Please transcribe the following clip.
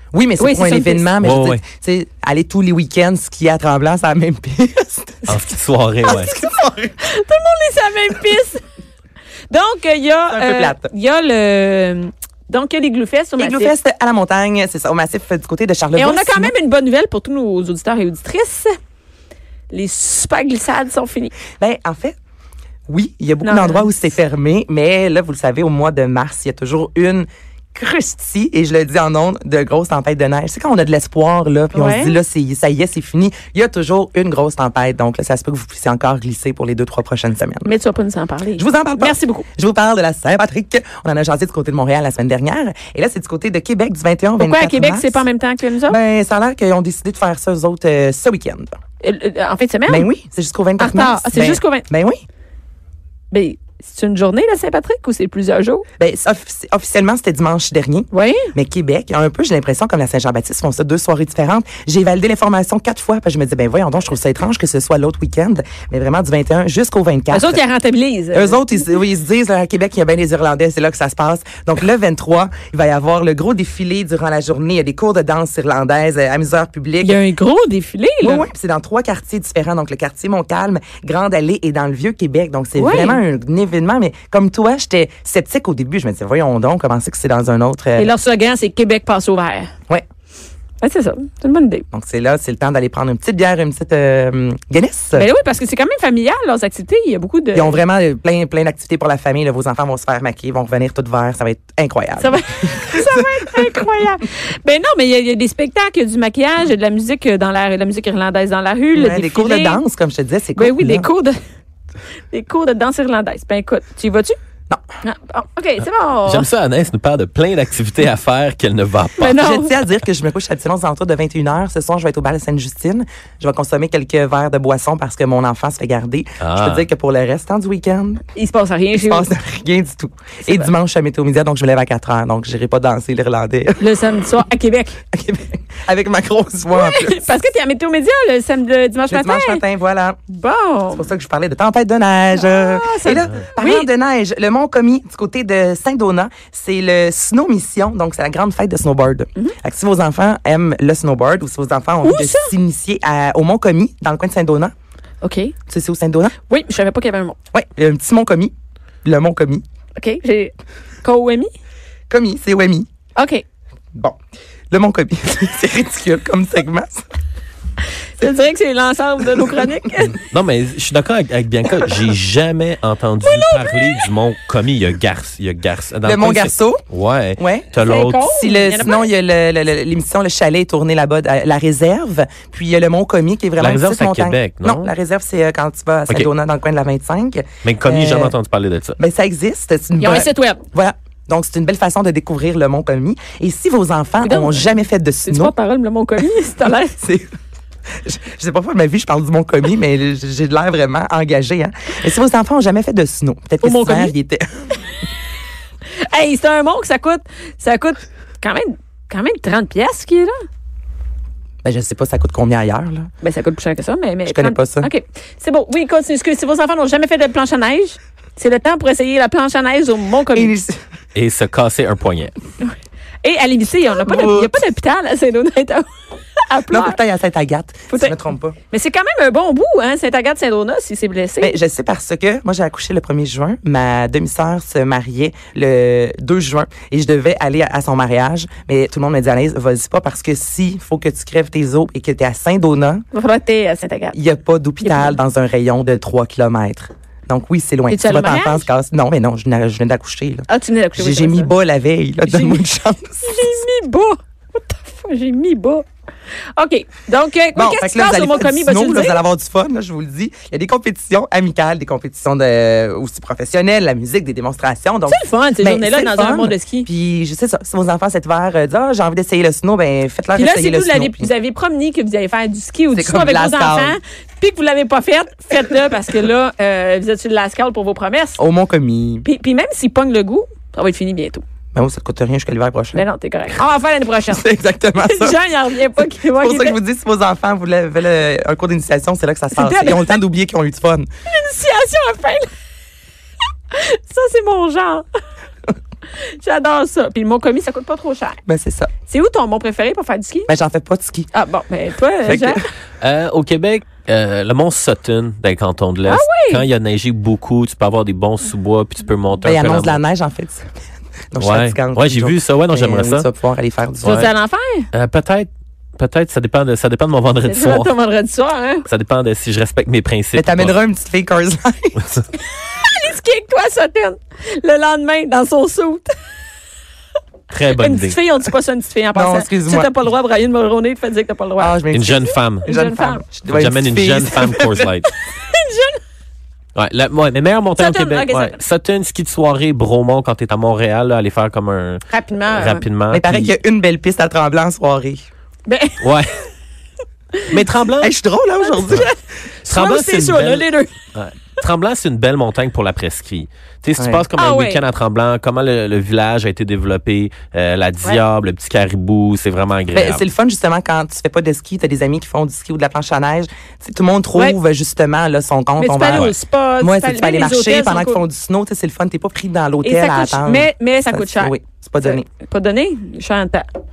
Oui, mais c'est Oui, c'est pour un ça, une événement, mais piste. je veux Ouais, dire, tu sais, aller tous les week-ends skier à Tremblant, c'est la même piste. En ski de soirée, ouais. Ah, C'est la même piste. Donc, euh, il y a. C'est un peu plate. Il y a le. Donc, il y a les Gloufestes au Les massif. Gloufest à la montagne, c'est ça, au massif euh, du côté de Charlevoix. Et on a quand Sinon- même une bonne nouvelle pour tous nos auditeurs et auditrices. Les super glissades sont finies. Ben, en fait, oui, il y a beaucoup Non, d'endroits non. où c'est fermé, mais là, vous le savez, au mois de mars, il y a toujours une crustie, et je le dis en ondes, de grosse tempête de neige. C'est quand on a de l'espoir, là, puis on Ouais. se dit, là, c'est- ça y est, c'est fini. Il y a toujours une grosse tempête, donc là, ça se peut que vous puissiez encore glisser pour les deux, trois prochaines semaines. Mais tu vas pas nous en parler. Je vous en parle pas. Merci beaucoup. Je vous parle de la Saint-Patrick. On en a jasé du côté de Montréal la semaine dernière. Et là, c'est du côté de Québec du 21 au 24 Pourquoi à Québec, mars. c'est pas en même temps que nous autres? Ben, ça a l'air qu'ils ont décidé de faire ça, eux autres, euh, ce week-end. Euh, euh, en fin de semaine? Ben oui, c'est jusqu'au 24 En retard. mars. Ah, c'est Ben- jusqu'au 20. Ben oui. Ben, c'est une journée, la Saint-Patrick, ou c'est plusieurs jours? Ben, c'est offici- officiellement, c'était dimanche dernier. Oui. Mais Québec, un peu, j'ai l'impression, comme la Saint-Jean-Baptiste, font ça deux soirées différentes. J'ai validé l'information quatre fois, parce que je me dis, ben voyons donc, je trouve ça étrange que ce soit l'autre week-end, mais vraiment du 21 jusqu'au 24. Eux autres, ils la rentabilisent. Eux autres, ils, oui, ils se disent, à Québec, il y a bien des Irlandais, c'est là que ça se passe. Donc, le 23, il va y avoir le gros défilé durant la journée. Il y a des cours de danse irlandaise, euh, amuseurs publics. Il y a un gros défilé, Oui, là. oui, puis c'est dans trois quartiers différents. Donc, le quartier Montcalm, Grande Allée et dans le Vieux-Québec. Donc, c'est Ouais. vraiment un, événement. Mais comme toi, j'étais sceptique au début. Je me disais, voyons donc, comment c'est que c'est dans un autre... euh, Et leur slogan, c'est Québec passe au vert. Ouais. Ben, c'est ça. C'est une bonne idée. Donc, c'est là, c'est le temps d'aller prendre une petite bière, une petite euh, Guinness. Ben oui, parce que c'est quand même familial, leurs activités. Il y a beaucoup de. Ils ont vraiment euh, plein, plein d'activités pour la famille. là. Vos enfants vont se faire maquiller, vont revenir tout verts. Ça va être incroyable. Ça va, ça va être incroyable. Ben non, mais il y a- il y, a des spectacles, il y a du maquillage, il y a de la musique dans la, de la musique irlandaise dans la rue, le Ouais, des cours de défilé. danse, comme je te disais, c'est cool. Ben oui, des là. cours de des cours de danse irlandaise. Ben écoute, tu y vas-tu Non. Ah, bon, ok, c'est bon. J'aime ça, Anaïs nous parle de plein d'activités à faire qu'elle ne va pas. Ben non. Je tiens à dire que je me couche habituellement aux alentours de 21h. Ce soir, je vais être au bal Sainte-Justine. Je vais consommer quelques verres de boisson parce que mon enfant se fait garder. Ah. Je peux dire que pour le restant du week-end, Il se passe rien il se chez vous. passe rien du tout. Et dimanche, je suis à Météo Média, donc je me lève à 4h. Donc, j'irai pas danser l'Irlandais Le samedi soir à Québec. à Québec avec ma grosse voix en plus. Parce que t'es à Météo Média le samedi le dimanche Le matin. dimanche matin, voilà. Bon. C'est pour ça que je parlais de tempête de neige. Ah, ça- Et là, parlant Oui. de neige, le mont Commis du côté de Saint-Donat, c'est le Snow Mission, donc c'est la grande fête de snowboard. Fait que si vos enfants aiment le snowboard ou si vos enfants ont envie de Mhm. ça? s'initier à- au mont Commis dans le coin de Saint-Donat, OK. tu sais c'est où Saint-Donat? Oui, je savais pas qu'il y avait un mot. Oui, un petit mont Commis. Le mont Commis. OK, j'ai Koemi. Commis, c'est Wemi. OK. Bon, le mont Commis. c'est ridicule comme segment. ça. Je dirais que c'est l'ensemble de nos chroniques. Non, mais je suis d'accord avec, avec Bianca. J'ai jamais entendu parler du mont Commis. Il y a Garce. Il y a Garce. Dans Le mont coin, Garceau. c'est- Ouais. Ouais. T'as l'autre. con. Si Oh, Il y en le, a pas? sinon, il y a le- le- le- l'émission Le Chalet est tourné là-bas, à la réserve. Puis il y a le Mont Commis qui est vraiment La Réserve, une petite c'est à montagne. Québec, non? la réserve, c'est euh, quand tu vas à OK. Saint-Donat, dans le coin de la 25. Mais Commis, Euh, jamais entendu parler de ça. Ben, ça existe. C'est une Ils ont un bonne- site web. Voilà. Donc, c'est une belle façon de découvrir le Mont Commis. Et si vos enfants Coudonc. n'ont jamais fait de euh, C'est du snow, porte-parole, le mon commis, si t'as l'air. c'est... Je, je sais pas pourquoi de ma vie, je parle du Mont Commis, mais j'ai de l'air vraiment engagée. Hein. Et si vos enfants ont jamais fait de snow, peut-être Au que Mont cet hiver, Commis? ils étaient... Hey, c'est un mot que ça coûte. Ça coûte quand même, quand même 30 pièces qui est là. Ben, je sais pas ça coûte combien ailleurs. Là. Ben, ça coûte plus cher que ça, mais. mais Je connais 30 pas ça. OK. C'est bon. Oui, continue. Excuse, si vos enfants n'ont jamais fait de planche à neige, c'est le temps pour essayer la planche à neige au Mont-Commis. Et- Et se casser un poignet. Et à l'IBC, on n'a pas de- il n'y a pas d'hôpital à Saint-Donat. hein. à Non, Pleurs. pourtant, il y a Sainte-Agathe, si Peut-être. je me trompe pas. Mais c'est quand même un bon bout, hein, Saint-Agathe-Saint-Donat, s'il s'est blessé. Mais je sais parce que moi, j'ai accouché le 1er juin. Ma demi-sœur se mariait le 2 juin et je devais aller à, à son mariage. Mais tout le monde me dit, Anaïs, vas-y pas parce que si faut que tu crèves tes os et que tu es à Saint-Donat, Il va falloir que t'aies à Saint-Agathe. il n'y a pas d'hôpital Il dans un rayon de 3 km. Donc oui, c'est loin. Es-tu allée vas au mariage? t'entendre, Cass. Non, mais non, je venais je venais d'accoucher. là. Ah, tu venais d'accoucher. J'ai oui, j'ai c'est mis ça. bas la veille. là. J'ai Donne-moi mis- une chance. J'ai mis bas. What the fuck? J'ai mis bas. OK. Donc, euh, fait qu'est-ce que qui là, se vous passe allez au mont faire commis? du Vas-tu snow, là, le vous dire? allez avoir du fun, là, je vous le dis. Il y a des compétitions amicales, des compétitions de, aussi professionnelles, la musique, des démonstrations. Donc, C'est le fun, ces Ben, journées-là, c'est le dans un fun. monde de ski. Puis, je sais ça, si vos enfants cet hiver euh, disent Ah, j'ai envie d'essayer le snow, ben faites-leur Puis là, si essayer le vous snow. avez, vous avez promis que vous allez faire du ski ou du C'est snow comme avec vos Lascaux. enfants, puis que vous l'avez pas fait, faites-le parce que là, euh, vous êtes sur le lascal pour vos promesses. Au mont commis. Puis, puis même s'ils pognent le goût, ça va être fini bientôt. Ben, oui, ça ne coûte rien jusqu'à l'hiver prochain. Mais non, t'es correct. On va faire l'année prochaine. C'est exactement ça. Jean, il n'en revient pas. qu'il- C'est pour qu'il ça que je fait vous dis, si vos enfants voulaient veulent, euh, un cours d'initiation, c'est là que ça se passe. bien. Ils ont le temps d'oublier qu'ils ont eu du fun. Initiation à fin. ça, c'est mon genre. J'adore ça. Puis le mont commis, ça coûte pas trop cher. Ben, c'est ça. C'est où ton mont préféré pour faire du ski? Ben, j'en fais pas de ski. Ah bon, ben toi, Fait que- Jean, Euh, au Québec, euh, le mont Sutton, dans le canton Ah de l'Est, quand il a neigé beaucoup, tu peux avoir des bons sous-bois, puis tu peux monter Ben, il un peu annonce de la la neige, en fait. Donc, je suis Ouais, fatigante, ouais j'ai toujours. vu ça. Ouais, non, Mais, j'aimerais Eh oui, ça. Tu vas pouvoir aller faire du tu vas-tu à l'enfer? Euh, peut-être, peut-être, ça dépend de, ça dépend de mon vendredi C'est ça, soir. ton vendredi soir, hein? Ça dépend de si je respecte mes principes. Mais ou pas. t'amèneras une petite fille Cars Line. Qu'est-ce qui est que toi, Sutton? Le lendemain, dans son soute. Très bonne Une idée. petite fille, on dit pas ça une petite fille en passant. excuse-moi. Tu t'as pas le droit, Brian Mulroney, de faire dire que t'as pas le droit. Ah, je Une m'excuse. jeune femme. Une jeune jeune femme. femme. Je dois J'amène une petite jeune fille. femme Coors Light. hein, une jeune. Ouais, la, ouais, mais meilleure montagne Sutton, au Québec. ok, ouais. Sutton, ski de soirée, Bromont, quand t'es à Montréal, là, aller faire comme un. Rapidement. euh, rapidement. Ah, Mais il paraît puis- qu'il y a une belle piste à Tremblant en soirée. Ben, Ouais. mais Tremblant, Hey, je suis drôle, là, Ah, aujourd'hui. Tremblant, soit c'est c'est une ça, là, belle- les deux. Ouais. Tremblant, c'est une belle montagne pour la presqu'île. Tu sais, si tu Ouais. passes comme Ah un ouais. week-end à Tremblant, comment le, le village a été développé, euh, la Diable, le petit caribou, c'est vraiment Ben, agréable. c'est le fun justement quand tu fais pas de ski, t'as des amis qui font du ski ou de la planche à neige. Tu sais, tout le monde trouve Ouais. justement là son compte. Mais on tu peux va- aller au Ouais. spa, Moi, tu peux c'est tu peux aller les marcher hôtels sont pendant qu'ils cool. font du snow, tu sais, c'est le fun. T'es pas pris dans Et l'hôtel ça à coûte cher. attendre. Mais, mais ça coûte cher. Euh, Oui, c'est pas donné. Pas donné? Cher en temps.